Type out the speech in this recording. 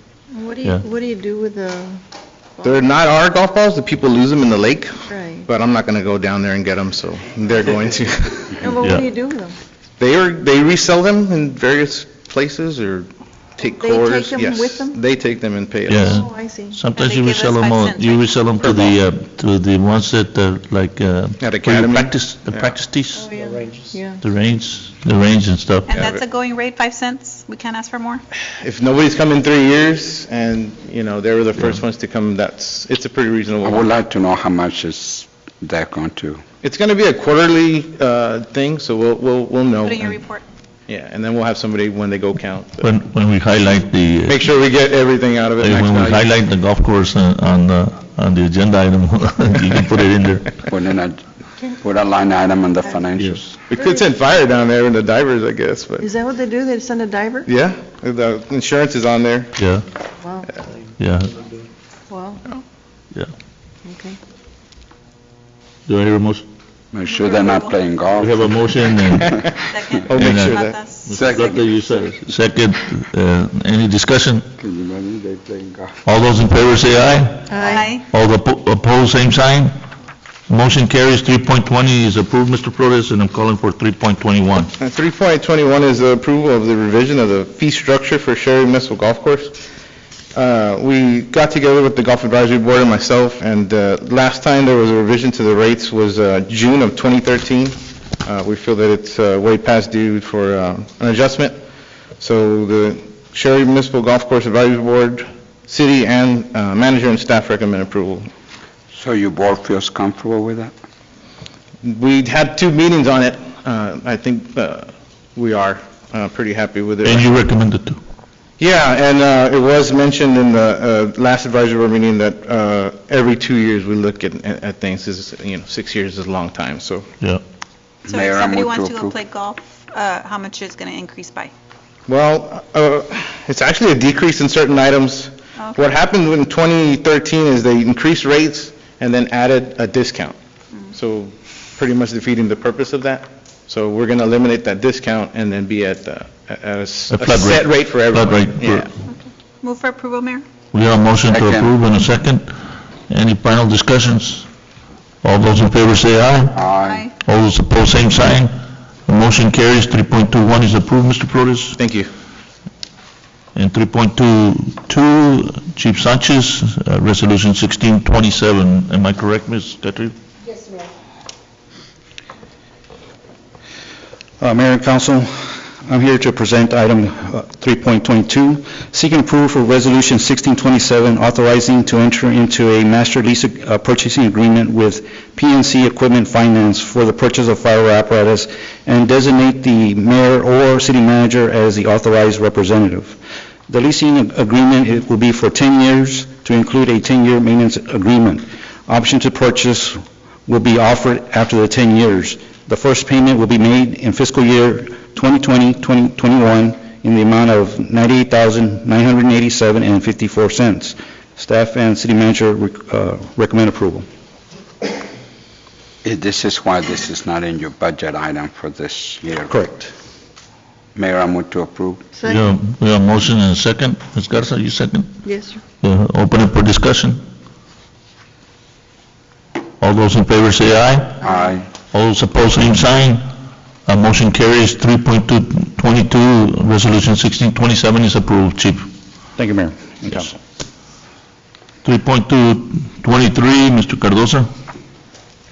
What do yeah. you, what do you do with the, They're not our golf balls, the people lose them in the lake, right? but I'm not going to go down there and get them, so they're going to. And what Yeah. do you do with them? They are, they resell them in various places or take They take cores. them Yes. with them? They take them and pay us. Yeah. Oh, I see. Sometimes they you give us resell them five all, cents, you right? resell them to Per the, uh, to the ones that are like, uh, At where you Academy. practice, the Yeah. practice tees, Oh, yeah, yeah. the range, the range and stuff. And Yeah, that's but- a going rate, five cents? We can't ask for more? If nobody's come in three years and, you know, they were the first ones to come, that's, it's a pretty I reasonable. would like to know how much is that going to, It's going to be a quarterly uh, thing, so we'll, we'll, we'll know. Put in your And- report. Yeah, and then we'll have somebody when they go count. so- When, when we highlight the, uh, Make sure we get everything out of it. when max we value. highlight the golf course on, on, uh, on the agenda item, you can put it in there. put in a, put a line item on the financials. We could send fire down there and the divers, I guess, but, Is that what they do? They send a diver? yeah, the insurance is on there. Yeah, Wow, yeah, wow, yeah. okay. Do I hear a motion? Make sure they're not playing golf. We have a motion and Second? I'll make And, uh, sure oh, that, Matas? Second. you said it. Second, uh, any discussion? Can you imagine they playing golf? All those in favor say aye. Aye. All the po- opposed, same sign. Motion carries. 3.20 is approved, Mr. Flores, and I'm calling for 3.21. Uh, 3.21 is the approval of the revision of the fee structure for Sherry Municipal Golf Course. Uh, We got together with the Golf Advisory Board and myself, and uh, last time there was a revision to the rates was uh, June of 2013. Uh, We feel that it's uh, way past due for uh, an adjustment. So the Sherry Municipal Golf Course Advisory Board, city and uh, manager and staff recommend approval. So your board feels comfortable with that? We had two meetings on it. Uh, I think uh, we are uh, pretty happy with it. And you recommend it to? Yeah, and uh, it was mentioned in the uh, last advisory board meeting that uh, every two years we look at at things, This is, you know, six years is a long time, so. Yeah. So Mayor, if I somebody move to wants to go approve. play golf, uh, how much is going to increase by? Well, uh, it's actually a decrease in certain items. Okay. What happened in 2013 is they increased rates and then added a discount, so pretty much defeating the purpose of that. So we're going to eliminate that discount and then be at uh, a- a s- A a flat set rate. rate for Flat everyone. rate per- Yeah. Move for approval, Mayor? We have a motion to Second. approve and a second. Any final discussions? All those in favor say aye. Aye. All those opposed, same sign. The motion carries. 3.21 is approved, Mr. Flores. Thank you. And 3.22, Chief Sanchez, uh, Resolution 1627. Am I correct, Ms. Catrina? Uh, Mayor and council, I'm here to present item uh, 3.22, seeking approval for Resolution 1627, authorizing to enter into a master lease uh, purchasing agreement with PNC Equipment Finance for the purchase of fire apparatus and designate the mayor or city manager as the authorized representative. The leasing agreement it will be for 10 years, to include a 10-year maintenance agreement. Option to purchase will be offered after the 10 years. The first payment will be made in fiscal year 2020-2021 in the amount of $98,987.54. Staff and city manager rec- uh, recommend approval. Eh, This is why this is not in your budget item for this year. Correct. Mayor, I move to approve. We Second, have we have a motion and a second. Ms. Garza, you second? yes, sir. Uh, Open it for discussion. All those in favor say aye. Aye. All those opposed, same sign. Uh, Motion carries. 3.22, Resolution 1627 is approved, Chief. Thank you, Mayor and council. 3.23, Mr. Cardoza.